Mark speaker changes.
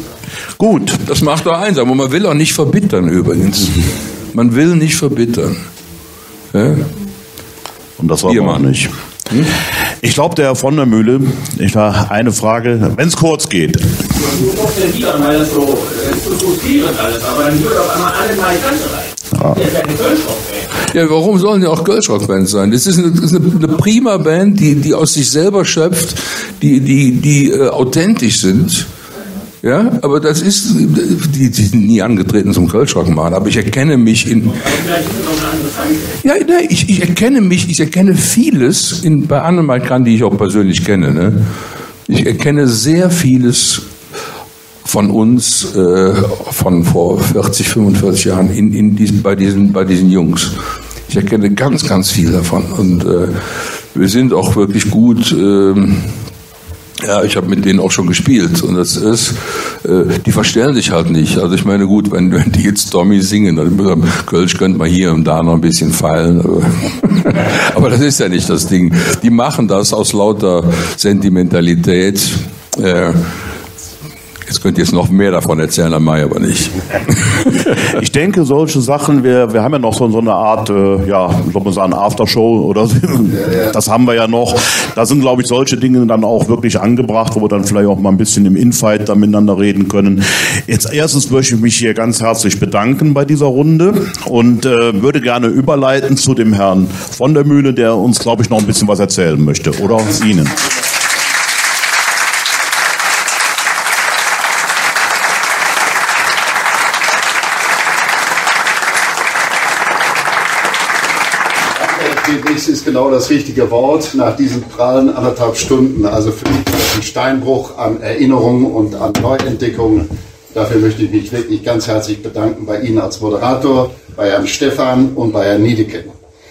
Speaker 1: Gut,
Speaker 2: Das macht doch einsam. Und man will auch nicht verbittern übrigens. Man will nicht verbittern. Ja?
Speaker 1: und das war
Speaker 2: Mann.
Speaker 1: nicht. Ich glaube, der Herr von der Mühle, ich war eine Frage, wenn es kurz geht.
Speaker 3: Den Liedern, weil das so, äh, so frustrierend alles, aber dann würde auf einmal alle mal ganz rein. Ist ja.
Speaker 2: Ja, warum sollen die auch Kölschrock-Bands sein? Das ist eine, das ist eine, eine prima Band, die, die aus sich selber schöpft, die, die, die äh, authentisch sind. Ja, aber das ist, die, die sind nie angetreten zum Kölschrockenmachen, aber ich erkenne mich in. Ja, ne, ich, ich erkenne mich, ich erkenne vieles in, bei anderen Malkan, die ich auch persönlich kenne. Ne? Ich erkenne sehr vieles von uns äh, von vor 40, 45 Jahren in, in diesen, bei, diesen, bei diesen Jungs. Ich erkenne ganz, ganz viel davon. Und äh, wir sind auch wirklich gut. Äh, ja, ich habe mit denen auch schon gespielt und das ist, äh, die verstellen sich halt nicht. Also ich meine, gut, wenn, wenn die jetzt Tommy singen, dann Kölsch könnte man hier und da noch ein bisschen feilen. Aber, aber das ist ja nicht das Ding. Die machen das aus lauter Sentimentalität. Äh, Jetzt könnt ihr jetzt noch mehr davon erzählen, am Mai aber nicht.
Speaker 1: ich denke, solche Sachen, wir, wir haben ja noch so, so eine Art, äh, ja, soll man sagen, Aftershow oder so. Das haben wir ja noch. Da sind, glaube ich, solche Dinge dann auch wirklich angebracht, wo wir dann vielleicht auch mal ein bisschen im Infight da miteinander reden können. Jetzt erstens möchte ich mich hier ganz herzlich bedanken bei dieser Runde und äh, würde gerne überleiten zu dem Herrn von der Mühle, der uns, glaube ich, noch ein bisschen was erzählen möchte. Oder Ihnen.
Speaker 4: Dies ist genau das richtige Wort nach diesen prallen anderthalb Stunden. Also für mich ein Steinbruch an Erinnerungen und an Neuentdeckungen. Dafür möchte ich mich wirklich ganz herzlich bedanken bei Ihnen als Moderator, bei Herrn Stefan und bei Herrn Niedeken.